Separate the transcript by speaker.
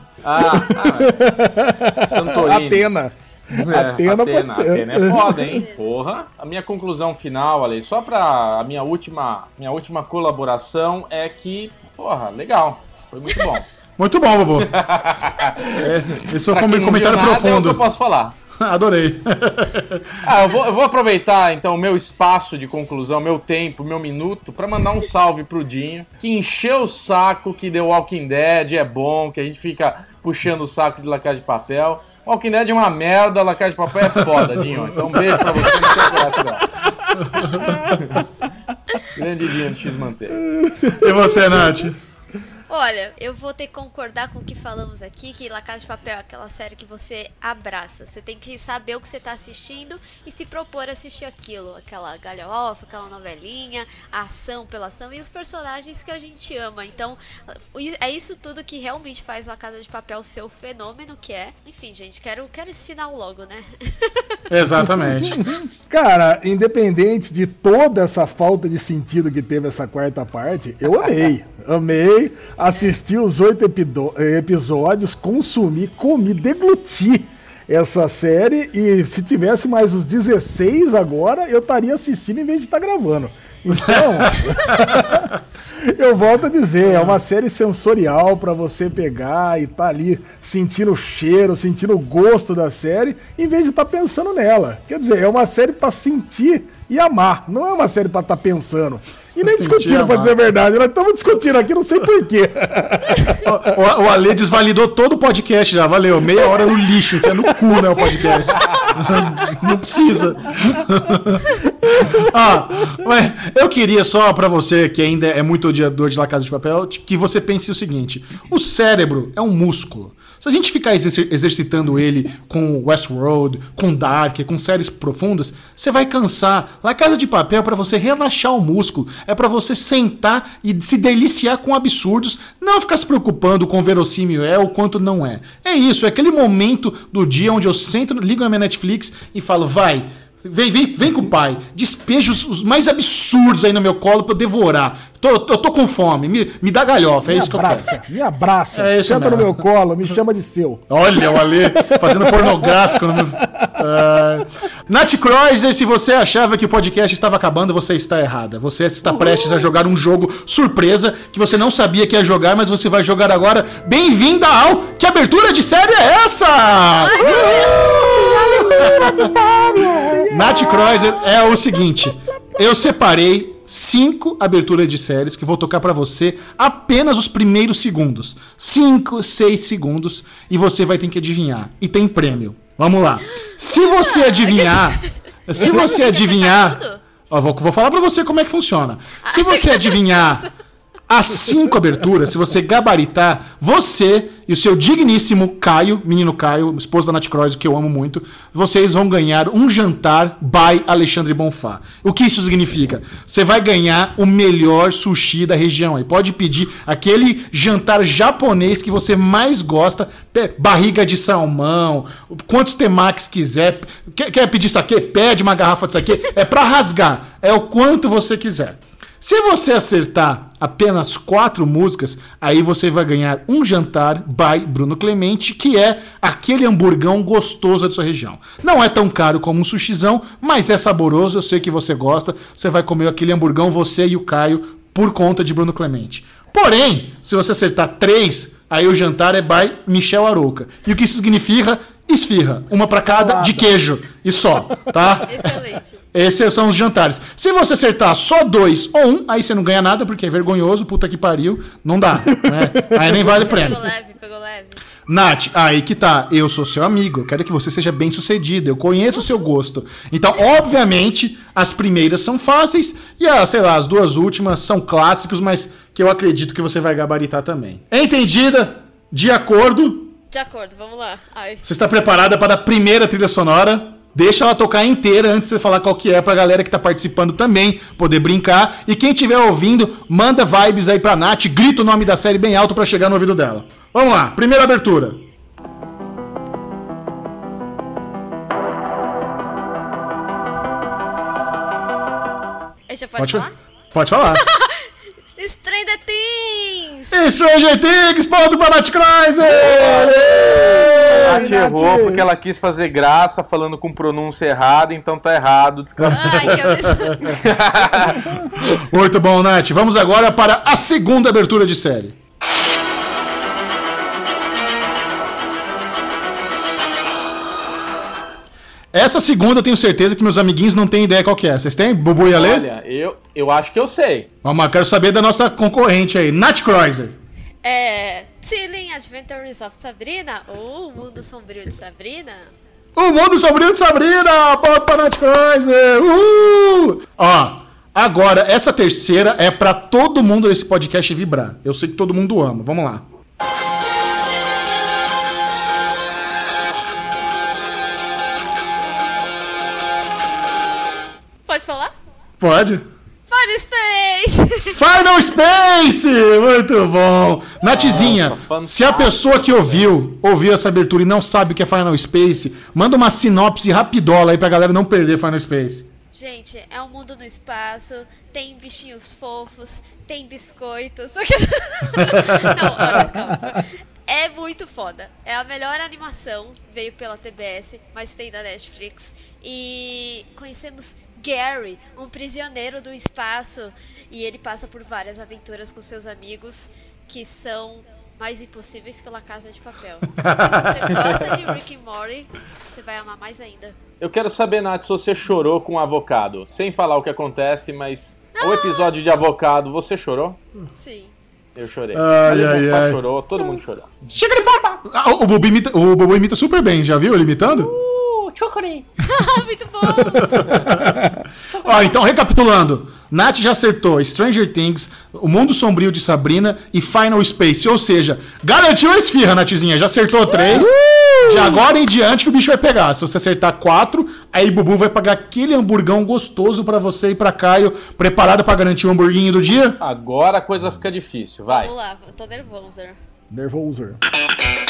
Speaker 1: Ah, ah, Santorini.
Speaker 2: Atena.
Speaker 1: É,
Speaker 2: Atena pode
Speaker 1: Atena,
Speaker 2: ser.
Speaker 1: Atena é foda, hein? Porra. A minha conclusão final, Ale, só pra a minha última, minha última colaboração é que, porra, legal. Foi muito bom.
Speaker 3: Muito bom, Bubu. É, esse
Speaker 1: quem não
Speaker 3: comentário
Speaker 1: nada, É o que
Speaker 3: profundo.
Speaker 1: eu posso falar.
Speaker 3: Adorei.
Speaker 1: Ah, eu vou, eu vou aproveitar então o meu espaço de conclusão, meu tempo, meu minuto, pra mandar um salve pro Dinho, que encheu o saco que deu Walking Dead, é bom, que a gente fica puxando o saco de La Casa de Papel. Walking Dead é uma merda, La Casa de Papel é foda, Dinho. Então um beijo pra você no seu coração. Grande Dinho de X Manteiga.
Speaker 3: E você, Nath?
Speaker 4: Olha, eu vou ter que concordar com o que falamos aqui, que La Casa de Papel é aquela série que você abraça. Você tem que saber o que você tá assistindo e se propor a assistir aquilo. Aquela galhofa, aquela novelinha, a ação pela ação e os personagens que a gente ama. Então, é isso tudo que realmente faz La Casa de Papel ser o fenômeno que é. Enfim, gente, quero, quero esse final logo, né?
Speaker 3: Exatamente.
Speaker 2: Cara, independente de toda essa falta de sentido que teve essa quarta parte, eu amei. amei. Assisti os oito episódios, consumi, comi, degluti essa série. E se tivesse mais os 16 agora, eu estaria assistindo em vez de estar tá gravando. Então, eu volto a dizer, é uma série sensorial para você pegar e tá ali sentindo o cheiro, sentindo o gosto da série, em vez de estar tá pensando nela. Quer dizer, é uma série para sentir e amar, não é uma série para estar tá pensando. E nem discutindo, pra dizer a verdade. Nós estamos discutindo aqui, não sei porquê.
Speaker 3: o, o Ale desvalidou todo o podcast já, valeu. Meia hora no lixo, enfia no cu, né, o podcast. não precisa. Ah, eu queria só para você, que ainda é muito odiador de La Casa de Papel, que você pense o seguinte: o cérebro é um músculo. Se a gente ficar exercitando ele com Westworld, com Dark, com séries profundas, você vai cansar. La Casa de Papel é para você relaxar o músculo, é para você sentar e se deliciar com absurdos, não ficar se preocupando com verossímil é ou quanto não é. É isso, é aquele momento do dia onde eu sento, ligo a minha Netflix e falo, vai, Vem, vem, vem com o pai. Despeja os, os, mais absurdos aí no meu colo pra eu devorar. Tô, eu tô com fome. Me, me dá galhofa. É
Speaker 2: me
Speaker 3: isso
Speaker 2: abraça,
Speaker 3: que eu
Speaker 2: quero. Me abraça. É isso Senta mesmo. no meu colo. Me chama de seu.
Speaker 3: Olha o Ale fazendo pornográfico no meu. Uh... Nath Kreuzer, se você achava que o podcast estava acabando, você está errada. Você está Uhul. prestes a jogar um jogo surpresa que você não sabia que ia jogar, mas você vai jogar agora. Bem-vinda ao. Que abertura de série é essa? Uhul. abertura de série! Nath Kreuzer é o seguinte: eu separei cinco aberturas de séries que vou tocar para você apenas os primeiros segundos. Cinco, seis segundos e você vai ter que adivinhar. E tem prêmio. Vamos lá. Se você adivinhar, se você adivinhar, ó, vou, vou falar para você como é que funciona. Se você adivinhar as cinco aberturas, se você gabaritar, você e o seu digníssimo Caio, menino Caio, esposo da Nath Cross, que eu amo muito, vocês vão ganhar um jantar by Alexandre Bonfá. O que isso significa? Você vai ganhar o melhor sushi da região. Aí pode pedir aquele jantar japonês que você mais gosta, barriga de salmão, quantos temakis quiser. Quer, quer pedir saque? Pede uma garrafa de saque. É para rasgar. É o quanto você quiser. Se você acertar apenas quatro músicas, aí você vai ganhar um jantar by Bruno Clemente, que é aquele hamburgão gostoso da sua região. Não é tão caro como um sushizão, mas é saboroso, eu sei que você gosta. Você vai comer aquele hamburgão, você e o Caio, por conta de Bruno Clemente. Porém, se você acertar três, aí o jantar é by Michel Arouca. E o que isso significa? Esfirra, uma para cada de queijo e só, tá? Excelente. Esses são os jantares. Se você acertar só dois ou um, aí você não ganha nada porque é vergonhoso, puta que pariu, não dá, né? Aí nem vale prêmio. Pegou leve, pegou leve. Nath, aí que tá. Eu sou seu amigo, eu quero que você seja bem sucedido, eu conheço o seu gosto. Então, obviamente, as primeiras são fáceis e as, sei lá, as duas últimas são clássicos, mas que eu acredito que você vai gabaritar também. Entendida? De acordo?
Speaker 4: De acordo, vamos lá. Ai.
Speaker 3: Você está preparada para a primeira trilha sonora? Deixa ela tocar inteira antes de você falar qual que é pra galera que tá participando também poder brincar. E quem estiver ouvindo, manda vibes aí pra Nath, grita o nome da série bem alto para chegar no ouvido dela. Vamos lá, primeira abertura.
Speaker 4: Eu já pode, pode falar?
Speaker 3: Pode falar.
Speaker 4: Stranger Things!
Speaker 3: Stranger Things, ponto para Nath Kreuzer!
Speaker 1: A Nath errou porque ela quis fazer graça falando com pronúncia errada, então tá errado. Ai,
Speaker 3: que Muito bom, Nath. Vamos agora para a segunda abertura de série. Essa segunda eu tenho certeza que meus amiguinhos não têm ideia qual que é. Vocês têm? Bubu e Ale?
Speaker 1: Olha, eu, eu acho que eu sei.
Speaker 3: Vamos lá, quero saber da nossa concorrente aí, Nath Kreuzer.
Speaker 4: É. Chilling Adventures of Sabrina? Ou O Mundo Sombrio de Sabrina?
Speaker 3: O Mundo Sombrio de Sabrina! Bota pra Nath Kreuzer! Uh! Ó, Agora, essa terceira é pra todo mundo desse podcast vibrar. Eu sei que todo mundo ama. Vamos lá.
Speaker 4: Pode? Final Space!
Speaker 3: Final Space! Muito bom! Natizinha, se a pessoa que ouviu, ouviu essa abertura e não sabe o que é Final Space, manda uma sinopse rapidola aí pra galera não perder Final Space.
Speaker 4: Gente, é um mundo no espaço, tem bichinhos fofos, tem biscoitos. Não, olha, calma. É muito foda. É a melhor animação, veio pela TBS, mas tem da Netflix. E conhecemos Gary, um prisioneiro do espaço, e ele passa por várias aventuras com seus amigos que são mais impossíveis que La Casa de Papel. Se você gosta de Rick and Morty, você vai amar mais ainda.
Speaker 1: Eu quero saber, Nath, se você chorou com o avocado. Sem falar o que acontece, mas o episódio de avocado, você chorou?
Speaker 4: Sim.
Speaker 1: Eu chorei.
Speaker 3: Ai, ai, ai.
Speaker 1: chorou, todo mundo chorou.
Speaker 3: Chega de papa! Ah, o, Bobo imita, o Bobo imita super bem, já viu ele imitando?
Speaker 4: muito bom!
Speaker 3: Ó, então recapitulando. Nath já acertou Stranger Things, O Mundo Sombrio de Sabrina e Final Space. Ou seja, garantiu a esfirra, Nathzinha. Já acertou três. De agora em diante que o bicho vai pegar. Se você acertar quatro, aí Bubu vai pagar aquele hamburgão gostoso pra você e pra Caio. Preparada pra garantir o hamburguinho do dia?
Speaker 1: Agora a coisa fica difícil, vai.
Speaker 4: Vamos lá, eu tô nervosa.
Speaker 2: Nervoser.